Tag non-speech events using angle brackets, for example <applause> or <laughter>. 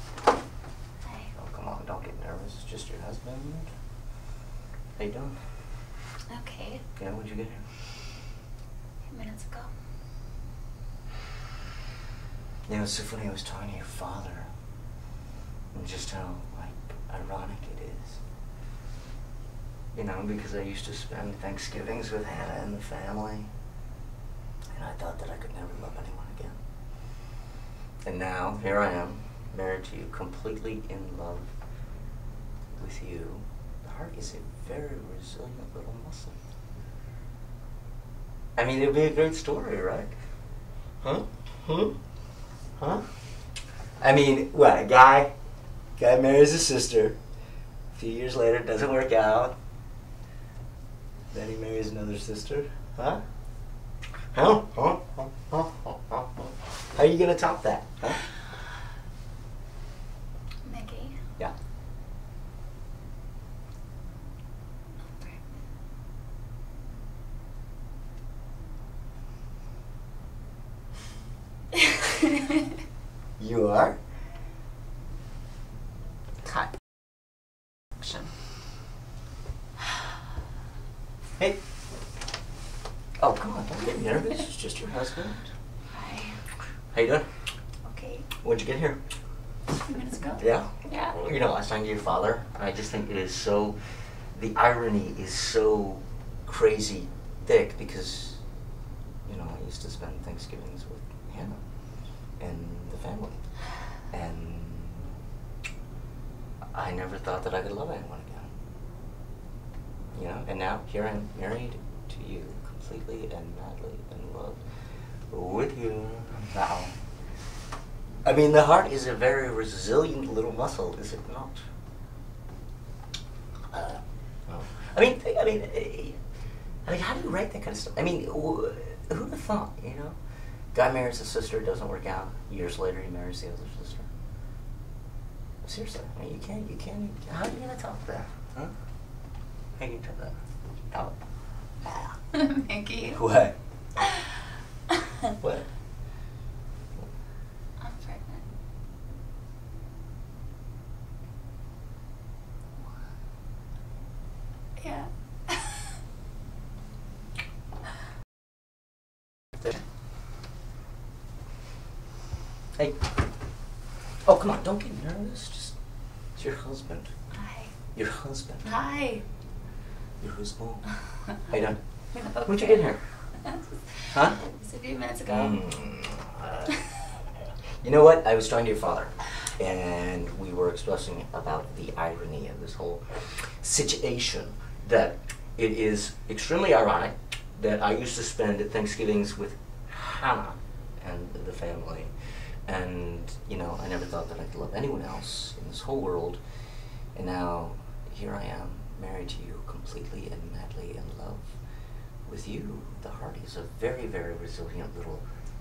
Hi. Oh, come on, don't get nervous. It's just your husband. How you doing? Okay. Yeah, when'd you get here? Few minutes ago. You know, it's so funny. I was talking to your father, and just how like ironic it is. You know, because I used to spend Thanksgivings with Hannah and the family, and I thought that I could never love anyone. And now here I am, married to you, completely in love with you. The heart is a very resilient little muscle. I mean, it'd be a great story, right? Huh? Huh? Huh? I mean, what, a guy, guy marries his sister. A few years later, it doesn't work out. Then he marries another sister. Huh? Huh? Huh? Huh? Huh? Huh? Huh? How are you gonna top that? Huh? Mickey. Yeah. You are? Cut. Action. Hey. Oh, come on, don't get nervous. It's just your husband. How you doing? Okay. When'd you get here? A few minutes ago. Yeah? Yeah. You know, I talking your father. I just think it is so, the irony is so crazy thick because, you know, I used to spend Thanksgivings with Hannah and the family. And I never thought that I could love anyone again. You know, and now here I am married to you, completely and madly in love with you. Now, I mean, the heart is a very resilient little muscle, is it not? Uh, oh. I mean, I mean, eh, I mean, how do you write that kind of stuff? I mean, wh- who'd have thought? You know, guy marries a sister, it doesn't work out. Years later, he marries the other sister. Seriously, I mean, you can't, you can't. How are you gonna top that? Huh? How you top that? Top. Ah. <laughs> Mickey. What? What? I'm pregnant. Yeah. <laughs> Hey. Oh, come on, don't get nervous. Just, it's your husband. Hi. Your husband. Hi. Your husband. <laughs> How you doing? Okay. When'd you get here? <laughs> Huh? Just a few minutes ago. Mm, uh, you know what? I was talking to your father, and we were expressing about the irony of this whole situation. That it is extremely ironic that I used to spend Thanksgivings with Hannah and the family, and you know I never thought that I could love anyone else in this whole world, and now here I am, married to you, completely and madly in love with you. The heart is a very, very resilient little